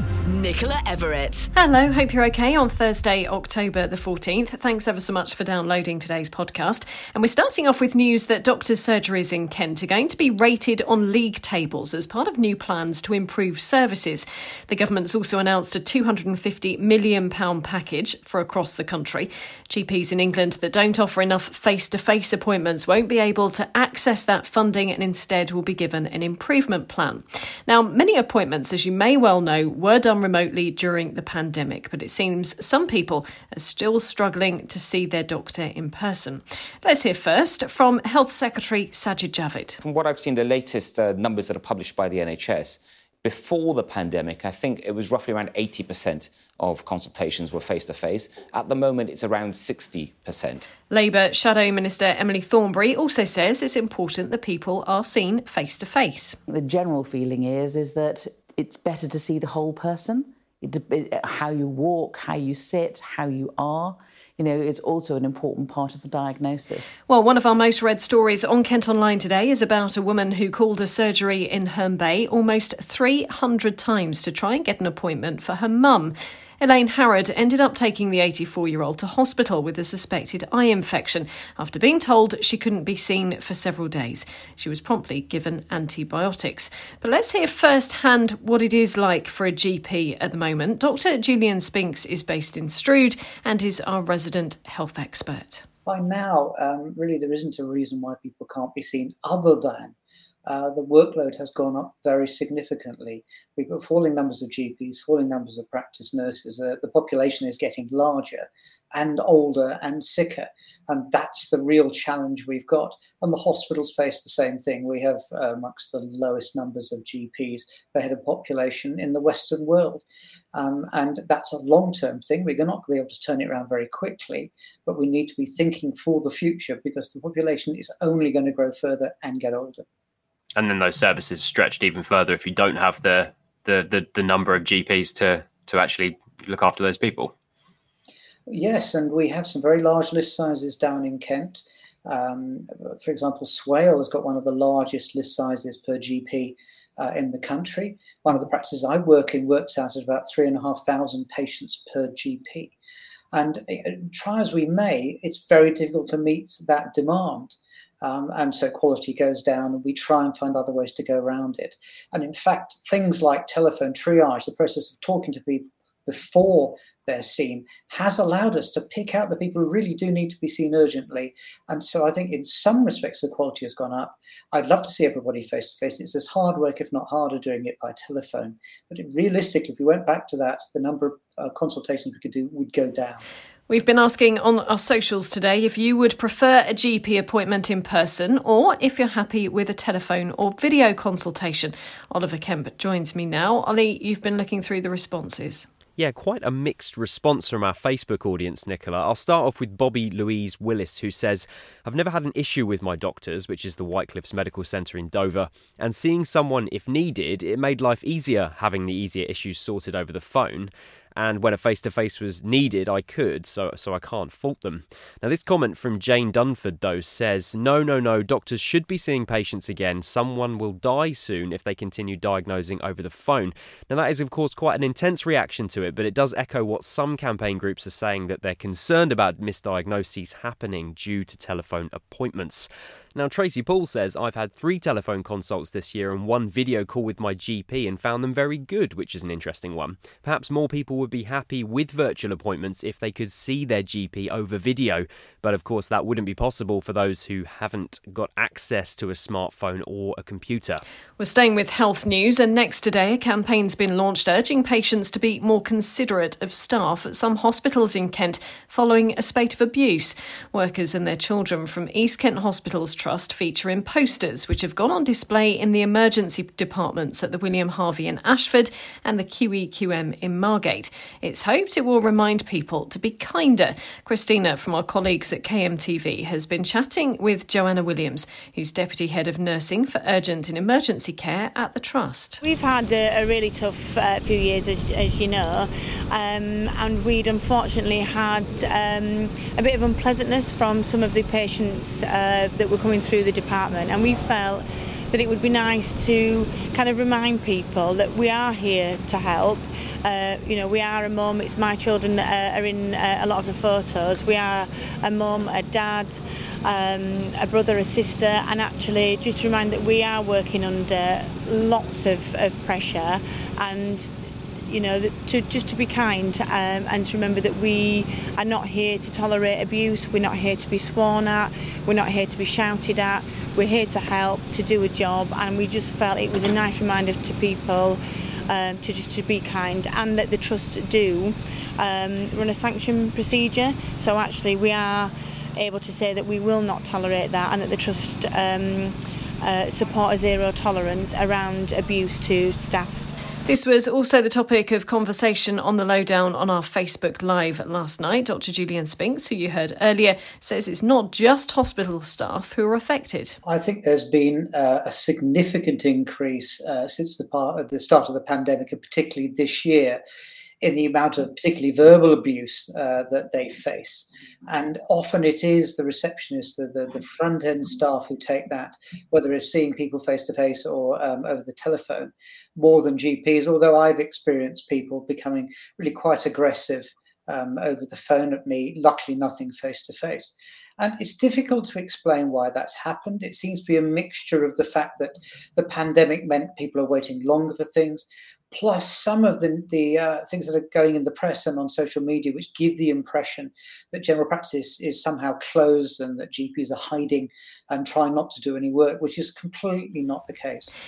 Nicola Everett. Hello, hope you're okay on Thursday, October the 14th. Thanks ever so much for downloading today's podcast. And we're starting off with news that doctors' surgeries in Kent are going to be rated on league tables as part of new plans to improve services. The government's also announced a £250 million package for across the country. GPs in England that don't offer enough face to face appointments won't be able to access that funding and instead will be given an improvement plan. Now, many appointments, as you may well know, were done remotely during the pandemic, but it seems some people are still struggling to see their doctor in person. Let's hear first from Health Secretary Sajid Javid. From what I've seen, the latest uh, numbers that are published by the NHS, before the pandemic, I think it was roughly around 80% of consultations were face to face. At the moment, it's around 60%. Labour Shadow Minister Emily Thornberry also says it's important that people are seen face to face. The general feeling is is that it's better to see the whole person, it, it, how you walk, how you sit, how you are you know, it's also an important part of the diagnosis. Well, one of our most read stories on Kent Online today is about a woman who called a surgery in Herne Bay almost 300 times to try and get an appointment for her mum. Elaine Harrod ended up taking the 84 year old to hospital with a suspected eye infection after being told she couldn't be seen for several days. She was promptly given antibiotics. But let's hear firsthand what it is like for a GP at the moment. Dr. Julian Spinks is based in Strood and is our resident health expert. By now, um, really, there isn't a reason why people can't be seen other than uh, the workload has gone up very significantly. We've got falling numbers of GPs, falling numbers of practice nurses. Uh, the population is getting larger and older and sicker. And that's the real challenge we've got. And the hospitals face the same thing. We have uh, amongst the lowest numbers of GPs per head of population in the Western world. Um, and that's a long term thing. We're not going to be able to turn it around very quickly, but we need to be thinking for the future because the population is only going to grow further and get older and then those services stretched even further if you don't have the the the, the number of GPs to to actually look after those people. Yes, and we have some very large list sizes down in Kent. Um, for example, Swale has got one of the largest list sizes per GP uh, in the country. One of the practices I work in works out at about three and a half thousand patients per GP. And uh, try as we may, it's very difficult to meet that demand. Um, and so quality goes down, and we try and find other ways to go around it. And in fact, things like telephone triage, the process of talking to people before they're seen, has allowed us to pick out the people who really do need to be seen urgently. And so I think in some respects, the quality has gone up. I'd love to see everybody face to face. It's as hard work, if not harder, doing it by telephone. But realistically, if we went back to that, the number of uh, consultations we could do would go down. We've been asking on our socials today if you would prefer a GP appointment in person or if you're happy with a telephone or video consultation. Oliver Kemp joins me now. Ollie, you've been looking through the responses. Yeah, quite a mixed response from our Facebook audience, Nicola. I'll start off with Bobby Louise Willis, who says, I've never had an issue with my doctors, which is the Whitecliffs Medical Centre in Dover, and seeing someone if needed, it made life easier having the easier issues sorted over the phone and when a face to face was needed, I could, so so I can't fault them. Now, this comment from Jane Dunford though says, "No, no, no. Doctors should be seeing patients again. Someone will die soon if they continue diagnosing over the phone." Now, that is of course quite an intense reaction to it, but it does echo what some campaign groups are saying that they're concerned about misdiagnoses happening due to telephone appointments. Now, Tracy Paul says, I've had three telephone consults this year and one video call with my GP and found them very good, which is an interesting one. Perhaps more people would be happy with virtual appointments if they could see their GP over video, but of course, that wouldn't be possible for those who haven't got access to a smartphone or a computer. We're staying with health news, and next today, a campaign's been launched urging patients to be more considerate of staff at some hospitals in Kent following a spate of abuse. Workers and their children from East Kent hospitals Trust feature in posters, which have gone on display in the emergency departments at the William Harvey in Ashford and the QEQM in Margate. It's hoped it will remind people to be kinder. Christina from our colleagues at KMTV has been chatting with Joanna Williams, who's Deputy Head of Nursing for Urgent and Emergency Care at the Trust. We've had a, a really tough uh, few years, as, as you know, um, and we'd unfortunately had um, a bit of unpleasantness from some of the patients uh, that were coming through the department, and we felt that it would be nice to kind of remind people that we are here to help. Uh, you know, we are a mum, it's my children that are in uh, a lot of the photos. We are a mum, a dad, um, a brother, a sister, and actually just to remind that we are working under lots of, of pressure and you know, to just to be kind um, and to remember that we are not here to tolerate abuse. We're not here to be sworn at. We're not here to be shouted at. We're here to help, to do a job, and we just felt it was a nice reminder to people um, to just to be kind, and that the trust do um, run a sanction procedure. So actually, we are able to say that we will not tolerate that, and that the trust. Um, uh, support a zero tolerance around abuse to staff. This was also the topic of conversation on the lowdown on our Facebook Live last night. Dr. Julian Spinks, who you heard earlier, says it's not just hospital staff who are affected. I think there's been uh, a significant increase uh, since the, part, the start of the pandemic, and particularly this year, in the amount of particularly verbal abuse uh, that they face. And often it is the receptionists, the, the, the, front end staff who take that, whether it's seeing people face to face or um, over the telephone, more than GPs, although I've experienced people becoming really quite aggressive um, over the phone at me, luckily nothing face to face. And it's difficult to explain why that's happened. It seems to be a mixture of the fact that the pandemic meant people are waiting longer for things, plus some of the, the uh, things that are going in the press and on social media, which give the impression that general practice is somehow closed and that GPs are hiding and trying not to do any work, which is completely not the case.